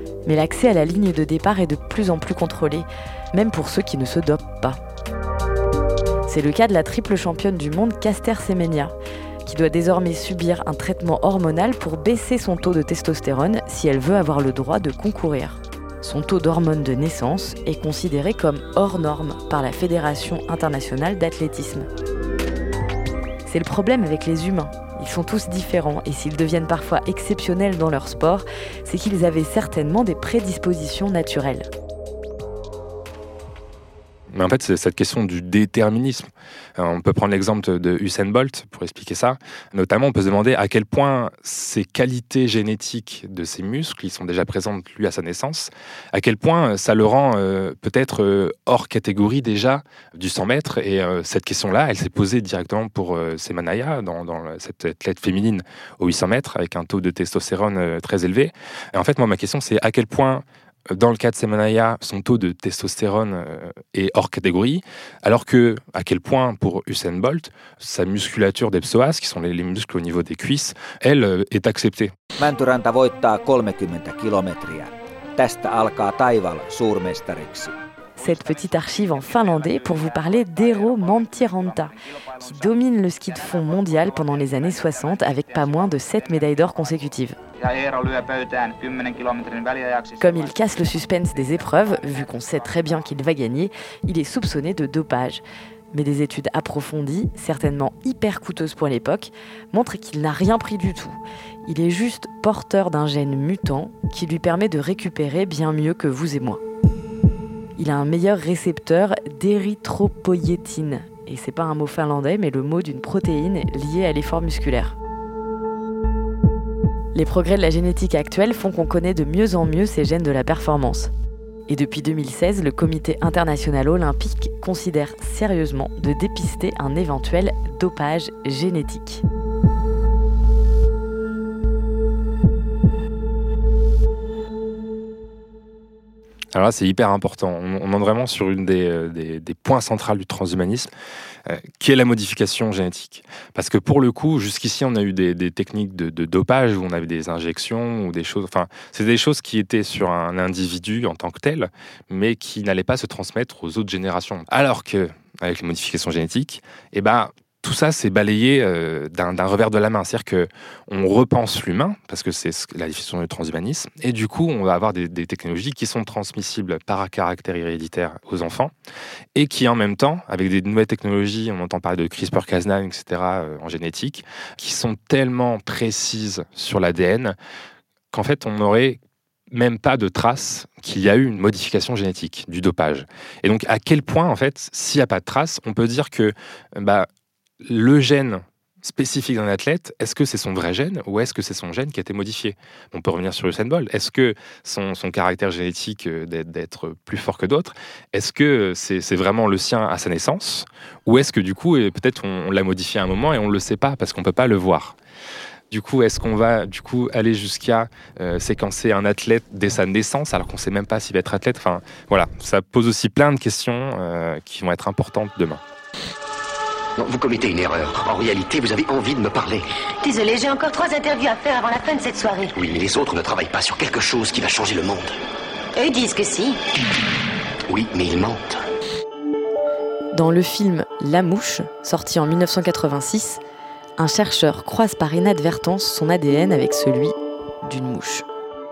Mais l'accès à la ligne de départ est de plus en plus contrôlé, même pour ceux qui ne se dopent pas. C'est le cas de la triple championne du monde Caster Semenya, qui doit désormais subir un traitement hormonal pour baisser son taux de testostérone si elle veut avoir le droit de concourir. Son taux d'hormone de naissance est considéré comme hors norme par la Fédération internationale d'athlétisme. C'est le problème avec les humains. Ils sont tous différents et s'ils deviennent parfois exceptionnels dans leur sport, c'est qu'ils avaient certainement des prédispositions naturelles. Mais en fait, c'est cette question du déterminisme. Euh, on peut prendre l'exemple de Usain Bolt pour expliquer ça. Notamment, on peut se demander à quel point ces qualités génétiques de ses muscles, qui sont déjà présentes lui à sa naissance, à quel point ça le rend euh, peut-être euh, hors catégorie déjà du 100 mètres. Et cette question-là, elle s'est posée directement pour Semanaya, dans, dans, cette athlète féminine au 800 mètres, avec un taux de testostérone très élevé. Et en fait, moi, ma question, c'est à quel point dans le cas de Semanaya, son taux de testostérone euh, est hors catégorie, alors que, à quel point pour Usain Bolt, sa musculature des psoas, qui sont les, muscles au niveau des cuisses, elle euh, est acceptée. Mäntyranta voittaa 30 kilometriä. Tästä alkaa taival suurmestariksi. Cette petite archive en finlandais pour vous parler d'Eero Mantiranta, qui domine le ski de fond mondial pendant les années 60 avec pas moins de 7 médailles d'or consécutives. Comme il casse le suspense des épreuves, vu qu'on sait très bien qu'il va gagner, il est soupçonné de dopage. Mais des études approfondies, certainement hyper coûteuses pour l'époque, montrent qu'il n'a rien pris du tout. Il est juste porteur d'un gène mutant qui lui permet de récupérer bien mieux que vous et moi. Il a un meilleur récepteur d'érythropoïétine, et c'est pas un mot finlandais, mais le mot d'une protéine liée à l'effort musculaire. Les progrès de la génétique actuelle font qu'on connaît de mieux en mieux ces gènes de la performance. Et depuis 2016, le Comité international olympique considère sérieusement de dépister un éventuel dopage génétique. Alors là, c'est hyper important. On, on, vraiment sur une des, euh, points centraux du transhumanisme, euh, qui est la modification génétique. Parce que pour le coup, jusqu'ici, on a eu des, techniques de, dopage où on avait des injections ou des choses. Enfin, c'est des choses qui étaient sur un individu en tant que tel, mais qui n'allaient pas se transmettre aux autres générations. Alors que avec les modifications génétiques, eh ben, tout ça, c'est balayé euh, d'un revers de la main. C'est-à-dire qu'on repense l'humain, parce que c'est la définition du transhumanisme, et du coup, on va avoir des, technologies qui sont transmissibles par caractère héréditaire aux enfants, et qui, en même temps, avec des nouvelles technologies, on entend parler de CRISPR-Cas9, etc., euh, en génétique, qui sont tellement précises sur l'ADN qu'en fait, on n'aurait même pas de traces qu'il y a eu une modification génétique du dopage. Et donc, à quel point, en fait, s'il n'y a pas de traces, on peut dire que bah, le gène spécifique d'un athlète, est-ce que c'est son vrai gène ou est-ce que c'est son gène qui a été modifié? On peut revenir sur Usain Bolt. Est-ce que son, caractère génétique euh, d'être plus fort que d'autres, est-ce que c'est vraiment le sien à sa naissance Ou est-ce que du coup, peut-être on, l'a modifié à un moment et on ne le sait pas parce qu'on ne peut pas le voir? Du coup, est-ce qu'on va du coup aller jusqu'à euh, séquencer un athlète dès sa naissance alors qu'on ne sait même pas s'il va être athlète? Enfin, voilà, ça pose aussi plein de questions euh, qui vont être importantes demain. Non, vous commettez une erreur. En réalité, vous avez envie de me parler. Désolé, j'ai encore trois interviews à faire avant la fin de cette soirée. Oui, mais les autres ne travaillent pas sur quelque chose qui va changer le monde. Eux disent que si. Oui, mais ils mentent. Dans le film La Mouche, sorti en 1986, un chercheur croise par inadvertance son ADN avec celui d'une mouche.